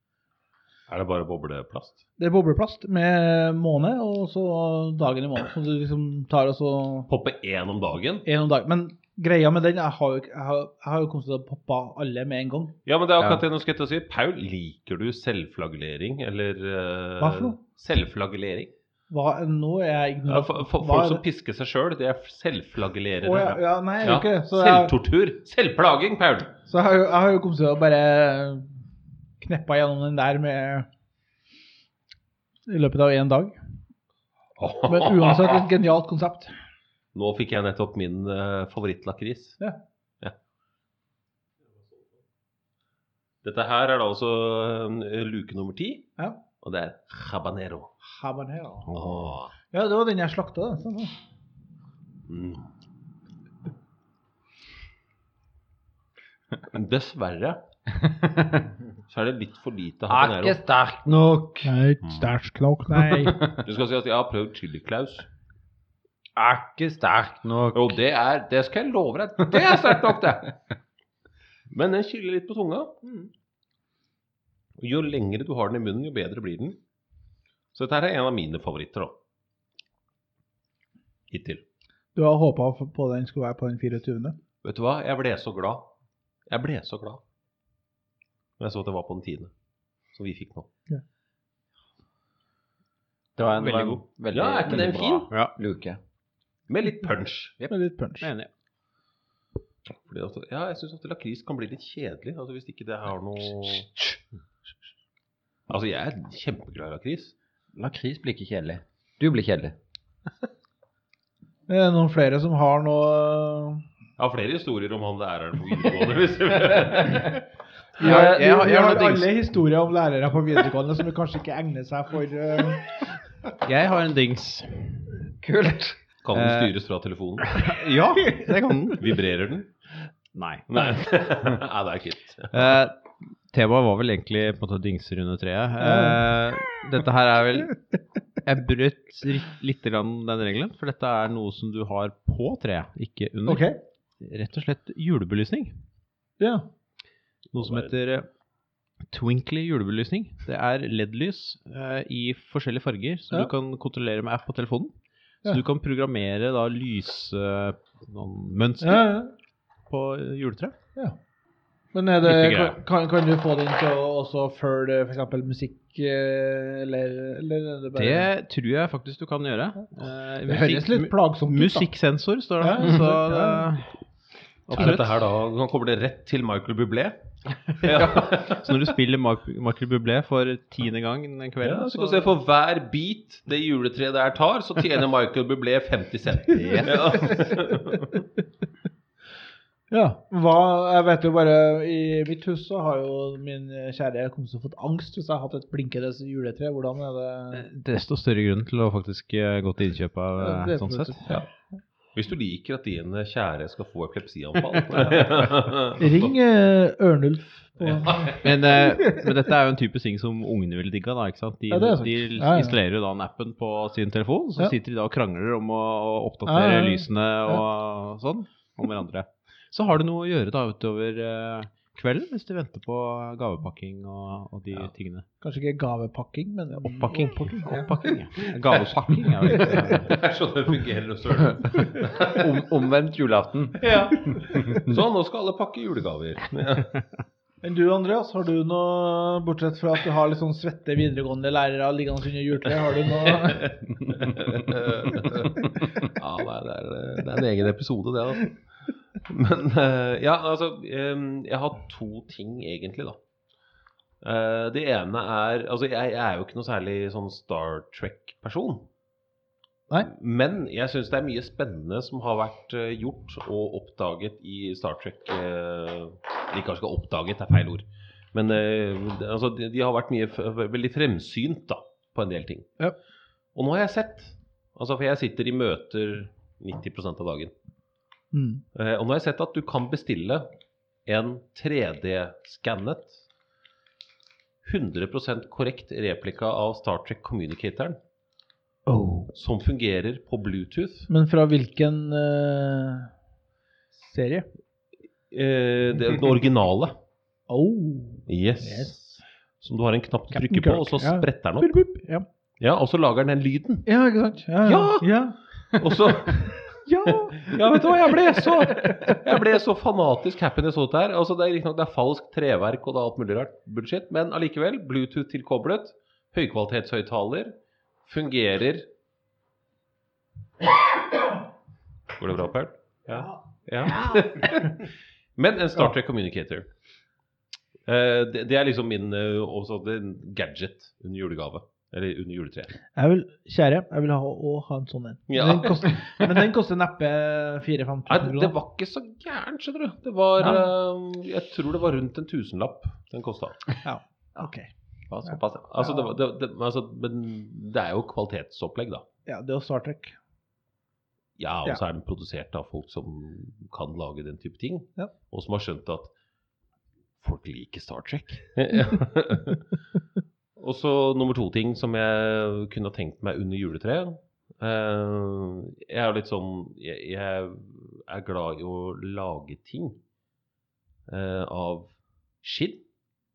Er det bare bobleplast? Det er bobleplast med måned, og så dagen i måneden. Så du liksom tar og så Poppe én om dagen? en om dagen. Men greia med den Jeg har jo, ikke- jeg har, jeg har jo konstatert poppa alle med en gang. Ja, men det er akkurat det nå skal jeg til å si. Paul, liker du selvflagelering, eller eh, Hva for noe? Selvflagelering. Hva, nå er jeg Ja, ignorant. for, for, Hva er folk som det? pisker seg sjøl, det er selvflagellerere. Å, ja, ja, nei, jeg Ja, gjør ikke det. Så jeg, Selvtortur. Selvplaging, Paul. så jeg har jo, jeg har jo kommet til å bare kneppa gjennom den der med I løpet av én dag. Men uansett et genialt konsept. Nå fikk jeg nettopp min eh, favorittlakris. Ja. Ja. Dette her er da altså eh, luke nummer ti, Ja. og det er habanero. Habanero. Åh. Ja, det var den jeg slakta. da. Sånn, da. Mm. Men Dessverre så er det litt for lite Er habanero. ikke sterk nok. Nei, sterk nok, nei. Du skal si at jeg har prøvd Chili Claus. Er ikke sterk nok. Jo, det er Det skal jeg love deg. Det er sterkt nok, det. Men den kiler litt på tunga. Og Jo lengre du har den i munnen, jo bedre blir den. Så dette her er en av mine favoritter, da. Hittil. Du har håpa på den skulle være på den 24. Vet du hva? Jeg ble så glad. Jeg ble så glad når jeg så at det var på den tiende, som vi fikk nå. Det var Veldig en, det var en god. Veldig, Ja, er ikke veldig den bra fin? Ja. Luke. Med litt punch. Med litt punch. Enig. Fordi at, ja, jeg syns at lakris kan bli litt kjedelig altså hvis ikke det har noe Altså, jeg er kjempeglad i lakris. Lakris blir ikke kjedelig. Du blir kjedelig. Er det noen flere som har noe Jeg har flere historier om han læreren på videregående. hvis du vil. Vi har, jeg har- vi- vi jeg har har noe dings. alle historier om lærere på videregående som kanskje ikke egner seg for eh, Jeg har en dings. Kult. Kan den Eh. styres fra telefonen? Ja, det kan den. Vibrerer den? Nei. Nei. Nei, det er kit. Eh, Temaet var vel egentlig på en måte dingser under treet. Eh, dette her er vel Jeg brøt ri- litt grann den regelen, for dette er noe som du har på treet, ikke under. Ok. Rett og slett julebelysning. Ja. Noe som heter eh, twinkly julebelysning. Det er LED-lys eh, i forskjellige farger som Ja. du kan kontrollere med app på telefonen. Så Ja. du kan programmere da lysmønster ja, ja. på eh, juletreet. Men er det, Ikke greia. kan, kan du få den til å også følge f.eks. musikk, eh, eller, eller er det bare Det tror jeg faktisk du kan gjøre. Eh, Det høres litt plagsomt ut. da. Musikksensor står det. Ja, ja, så ja, det, ja. Er absolutt. dette her da Han kobler det rett til Michael Bublé. Så når du spiller Mark- Michael Bublé for tiende gang den kvelden, Ja, så kan du så se For hver bit det juletreet der tar, så tjener Michael Bublé 50 cent. Ja. Ja. Hva, jeg vet jo bare I mitt hus så har jo min kjære kommet til å fått angst hvis jeg har hatt et blinkende juletre. Hvordan er det eh, desto større grunn til å faktisk eh, gå til innkjøp av eh, Det er sånn sett. definitivt. Hvis du liker at din kjære skal få epilepsianfall Ring eh, Ørnulf. På, Men, eh, men dette er jo en typisk ting som ungene ville digga. da, ikke sant? De, Ja, det er sant. de Ja, ja. installerer jo da en appen på sin telefon, så Ja. sitter de da og krangler om å, å oppdatere Ja, ja, ja. lysene og sånn om hverandre. Så har du noe å gjøre da utover eh, kvelden hvis du venter på gavepakking og, og de tingene. Kanskje ikke gavepakking, men Oppakking. Oh, Oppakking, ja. Gavepakking er jo ikke Det er sånn det fungerer hos Ørnulf. Om, omvendt julaften. Ja. Så nå skal alle pakke julegaver. Men du Andreas, har du noe Bortsett fra at du har litt sånn svette videregående lærere liggende under juletreet, har du noe ja, nei, det er, det er en egen episode, det. da Men eh, ja, altså eh, Jeg har to ting, egentlig, da. Eh, det ene er Altså, jeg, jeg er jo ikke noe særlig sånn Star Trek-person. Nei. Men jeg syns det er mye spennende som har vært eh, gjort og oppdaget i Star Trek uh, Ikke kanskje oppdaget, det er feil ord. Men eh, det- altså, de, de har vært mye f veldig fremsynt da, på en del ting. Ja. Og nå har jeg sett, altså, for jeg sitter i møter 90 av dagen, Mm. Eh, og nå har jeg sett at du kan bestille en 3D-skannet 100 korrekt replika av Star Trek Communicatoren Oh. som fungerer på Bluetooth. Men fra hvilken eh, serie? Eh, det, det originale. Oh. Yes. Yes. Som du har en knapp du Captain trykker på, Kirk, og så ja. spretter den Bup, opp. bup. Ja. Ja, Og så lager den den lyden. ja, ikke sant? Ja! Ja! ja. Og så ja. Ja, vet du hva, jeg ble så Jeg ble så fanatisk happy når jeg så det her. Altså, det er riktignok det er falskt treverk og det er alt mulig rart bullshit, men allikevel. Bluetooth tilkoblet, høykvalitetshøyttaler, fungerer Går det bra, Paul? Ja. ja. men en Star Trek Communicator. Eh, det, det er liksom min eh, også, det er en gadget under julegave. Eller under juletreet. Jeg vil, kjære, jeg vil ha, å ha en sånn en. Ja. Men, den koster, men den koster neppe 4-5 Nei, tusen det- det kroner. var ikke så gærent, skjønner du. Det var eh, Jeg tror det var rundt en tusenlapp den kosta. Ok. Ja, såpass, ja. Altså, det, var- det, det, men altså, men det er jo kvalitetsopplegg, da. Ja, det er jo Star Trek. Ja, og Ja. så er den produsert av folk som kan lage den type ting, Ja. og som har skjønt at folk liker Star Trek. og så nummer to ting som jeg kunne ha tenkt meg under juletreet. Eh, jeg er jo litt sånn jeg, jeg er glad i å lage ting eh, av skinn.